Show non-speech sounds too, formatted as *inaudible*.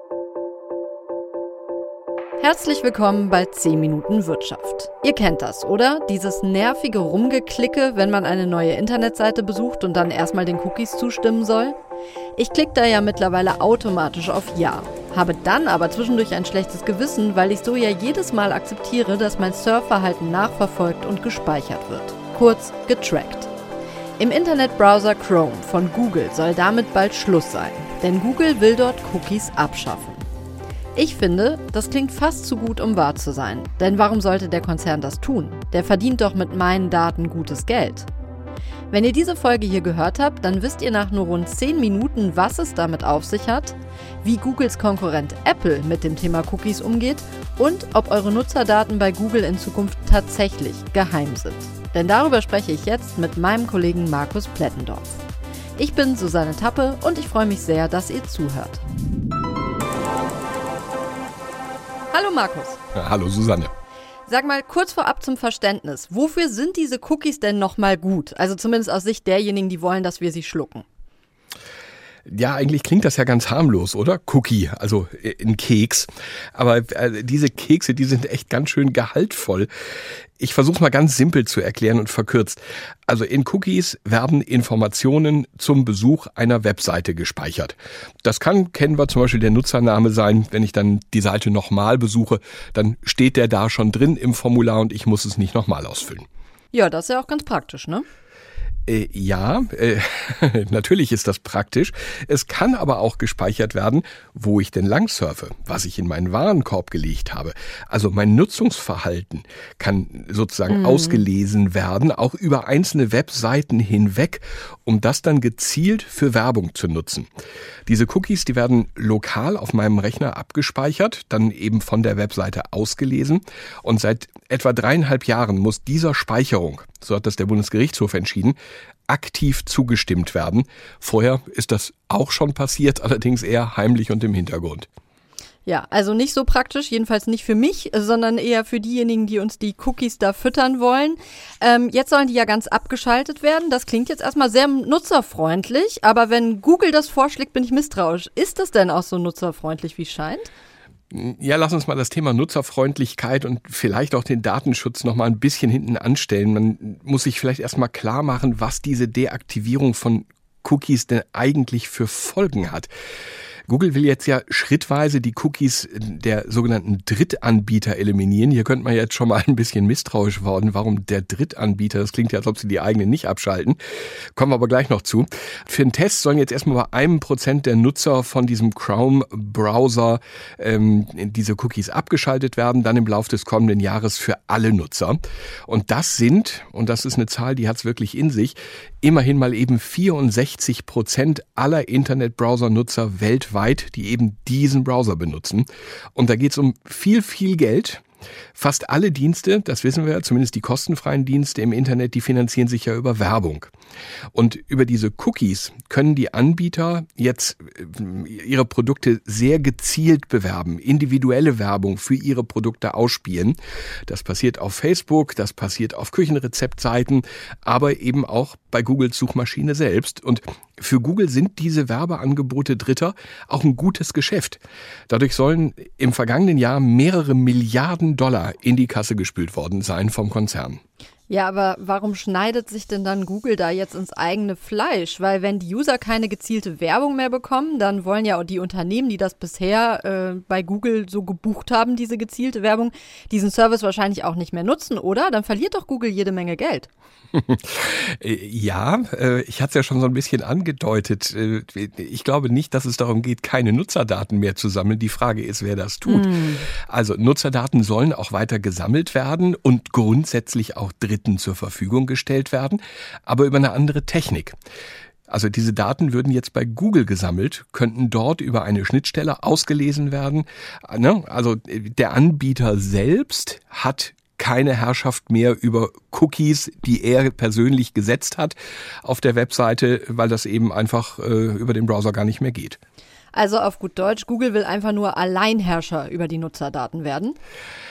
Herzlich willkommen bei 10 Minuten Wirtschaft. Ihr kennt das, oder? Dieses nervige Rumgeklicke, wenn man eine neue Internetseite besucht und dann erstmal den Cookies zustimmen soll? Ich klicke da ja mittlerweile automatisch auf Ja, habe dann aber zwischendurch ein schlechtes Gewissen, weil ich so ja jedes Mal akzeptiere, dass mein Surfverhalten nachverfolgt und gespeichert wird. Kurz getrackt. Im Internetbrowser Chrome von Google soll damit bald Schluss sein, denn Google will dort Cookies abschaffen. Ich finde, das klingt fast zu gut, um wahr zu sein. Denn warum sollte der Konzern das tun? Der verdient doch mit meinen Daten gutes Geld. Wenn ihr diese Folge hier gehört habt, dann wisst ihr nach nur rund 10 Minuten, was es damit auf sich hat, wie Googles Konkurrent Apple mit dem Thema Cookies umgeht und ob eure Nutzerdaten bei Google in Zukunft tatsächlich geheim sind. Denn darüber spreche ich jetzt mit meinem Kollegen Markus Plettendorf. Ich bin Susanne Tappe und ich freue mich sehr, dass ihr zuhört. Hallo Markus. Ja, hallo Susanne. Sag mal kurz vorab zum Verständnis, wofür sind diese Cookies denn nochmal gut? Also zumindest aus Sicht derjenigen, die wollen, dass wir sie schlucken. Ja, eigentlich klingt das ja ganz harmlos, oder? Cookie, also äh, ein Keks. Aber äh, diese Kekse, die sind echt ganz schön gehaltvoll. Ich versuche mal ganz simpel zu erklären und verkürzt. Also in Cookies werden Informationen zum Besuch einer Webseite gespeichert. Das kann, kennen wir zum Beispiel der Nutzername sein. Wenn ich dann die Seite nochmal besuche, dann steht der da schon drin im Formular und ich muss es nicht nochmal ausfüllen. Ja, das ist ja auch ganz praktisch, ne? Äh, ja, äh, *laughs* natürlich ist das praktisch. Es kann aber auch gespeichert werden, wo ich denn lang surfe, was ich in meinen Warenkorb gelegt habe. Also mein Nutzungsverhalten kann sozusagen mhm. ausgelesen werden, auch über einzelne Webseiten hinweg, um das dann gezielt für Werbung zu nutzen. Diese Cookies, die werden lokal auf meinem Rechner abgespeichert, dann eben von der Webseite ausgelesen und seit etwa dreieinhalb Jahren muss dieser Speicherung, so hat das der Bundesgerichtshof entschieden, aktiv zugestimmt werden. Vorher ist das auch schon passiert, allerdings eher heimlich und im Hintergrund. Ja, also nicht so praktisch, jedenfalls nicht für mich, sondern eher für diejenigen, die uns die Cookies da füttern wollen. Ähm, jetzt sollen die ja ganz abgeschaltet werden. Das klingt jetzt erstmal sehr nutzerfreundlich, aber wenn Google das vorschlägt, bin ich misstrauisch. Ist das denn auch so nutzerfreundlich, wie es scheint? Ja, lass uns mal das Thema Nutzerfreundlichkeit und vielleicht auch den Datenschutz noch mal ein bisschen hinten anstellen. Man muss sich vielleicht erstmal klar machen, was diese Deaktivierung von Cookies denn eigentlich für Folgen hat. Google will jetzt ja schrittweise die Cookies der sogenannten Drittanbieter eliminieren. Hier könnte man jetzt schon mal ein bisschen misstrauisch worden. Warum der Drittanbieter? Das klingt ja, als ob sie die eigenen nicht abschalten. Kommen wir aber gleich noch zu. Für den Test sollen jetzt erstmal bei einem Prozent der Nutzer von diesem Chrome-Browser ähm, diese Cookies abgeschaltet werden, dann im Laufe des kommenden Jahres für alle Nutzer. Und das sind, und das ist eine Zahl, die hat es wirklich in sich, immerhin mal eben 64 Prozent aller Internetbrowser-Nutzer weltweit, die eben diesen Browser benutzen. Und da geht es um viel, viel Geld. Fast alle Dienste, das wissen wir, zumindest die kostenfreien Dienste im Internet, die finanzieren sich ja über Werbung. Und über diese Cookies können die Anbieter jetzt äh, ihre Produkte sehr gezielt bewerben, individuelle Werbung für ihre Produkte ausspielen. Das passiert auf Facebook, das passiert auf Küchenrezeptseiten, aber eben auch bei Googles Suchmaschine selbst. Und für Google sind diese Werbeangebote Dritter auch ein gutes Geschäft. Dadurch sollen im vergangenen Jahr mehrere Milliarden Dollar in die Kasse gespült worden sein vom Konzern. Ja, aber warum schneidet sich denn dann Google da jetzt ins eigene Fleisch? Weil wenn die User keine gezielte Werbung mehr bekommen, dann wollen ja auch die Unternehmen, die das bisher äh, bei Google so gebucht haben, diese gezielte Werbung, diesen Service wahrscheinlich auch nicht mehr nutzen, oder? Dann verliert doch Google jede Menge Geld. *laughs* ja, äh, ich hatte es ja schon so ein bisschen angedeutet. Äh, ich glaube nicht, dass es darum geht, keine Nutzerdaten mehr zu sammeln. Die Frage ist, wer das tut. Mm. Also Nutzerdaten sollen auch weiter gesammelt werden und grundsätzlich auch drin Dritten zur Verfügung gestellt werden, aber über eine andere Technik. Also diese Daten würden jetzt bei Google gesammelt, könnten dort über eine Schnittstelle ausgelesen werden. Ne? Also der Anbieter selbst hat keine Herrschaft mehr über Cookies, die er persönlich gesetzt hat auf der Webseite, weil das eben einfach äh, über den Browser gar nicht mehr geht. Also auf gut Deutsch, Google will einfach nur Alleinherrscher über die Nutzerdaten werden.